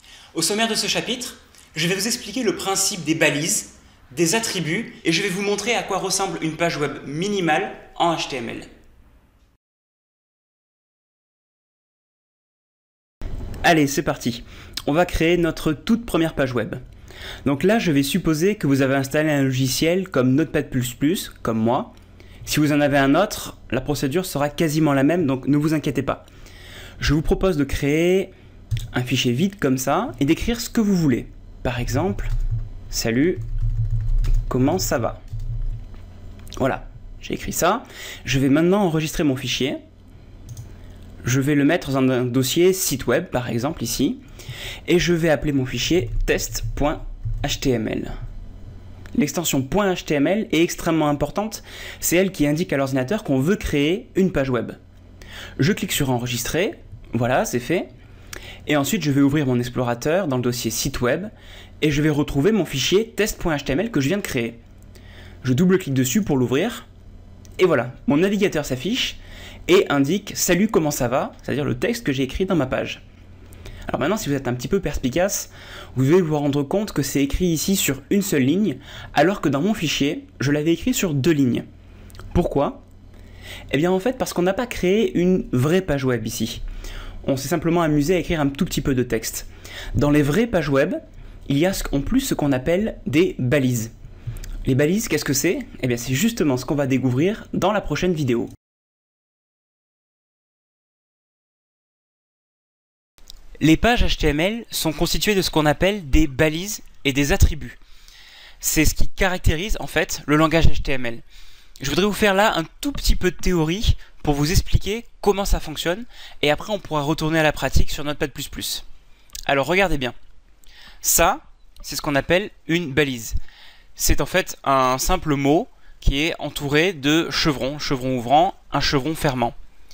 Au sommaire de ce chapitre, je vais vous expliquer le principe des balises, des attributs et je vais vous montrer à quoi ressemble une page web minimale en HTML. Allez, c'est parti. On va créer notre toute première page web. Donc là, je vais supposer que vous avez installé un logiciel comme Notepad++, comme moi. Si vous en avez un autre, la procédure sera quasiment la même, donc ne vous inquiétez pas. Je vous propose de créer un fichier vide comme ça et d'écrire ce que vous voulez. Par exemple, salut, comment ça va? Voilà, j'ai écrit ça. Je vais maintenant enregistrer mon fichier je vais le mettre dans un dossier site web, par exemple ici, et je vais appeler mon fichier test.html. L'extension .html est extrêmement importante, c'est elle qui indique à l'ordinateur qu'on veut créer une page web. Je clique sur enregistrer, voilà, c'est fait. Et ensuite, je vais ouvrir mon explorateur dans le dossier site web et je vais retrouver mon fichier test.html que je viens de créer. Je double-clique dessus pour l'ouvrir. Et voilà, mon navigateur s'affiche et indique Salut, comment ça va? C'est-à-dire le texte que j'ai écrit dans ma page. Alors maintenant, si vous êtes un petit peu perspicace, vous devez vous rendre compte que c'est écrit ici sur une seule ligne, alors que dans mon fichier, je l'avais écrit sur deux lignes. Pourquoi? Eh bien en fait parce qu'on n'a pas créé une vraie page web ici. On s'est simplement amusé à écrire un tout petit peu de texte. Dans les vraies pages web, il y a en plus ce qu'on appelle des balises. Les balises, qu'est-ce que c'est? Eh bien c'est justement ce qu'on va découvrir dans la prochaine vidéo. Les pages HTML sont constituées de ce qu'on appelle des balises et des attributs. C'est ce qui caractérise en fait le langage HTML. Je voudrais vous faire là un tout petit peu de théorie pour vous expliquer comment ça fonctionne et après on pourra retourner à la pratique sur Notepad++. Alors regardez bien. Ça, c'est ce qu'on appelle une balise. C'est en fait un simple mot qui est entouré de chevrons, chevron ouvrant, un chevron fermant.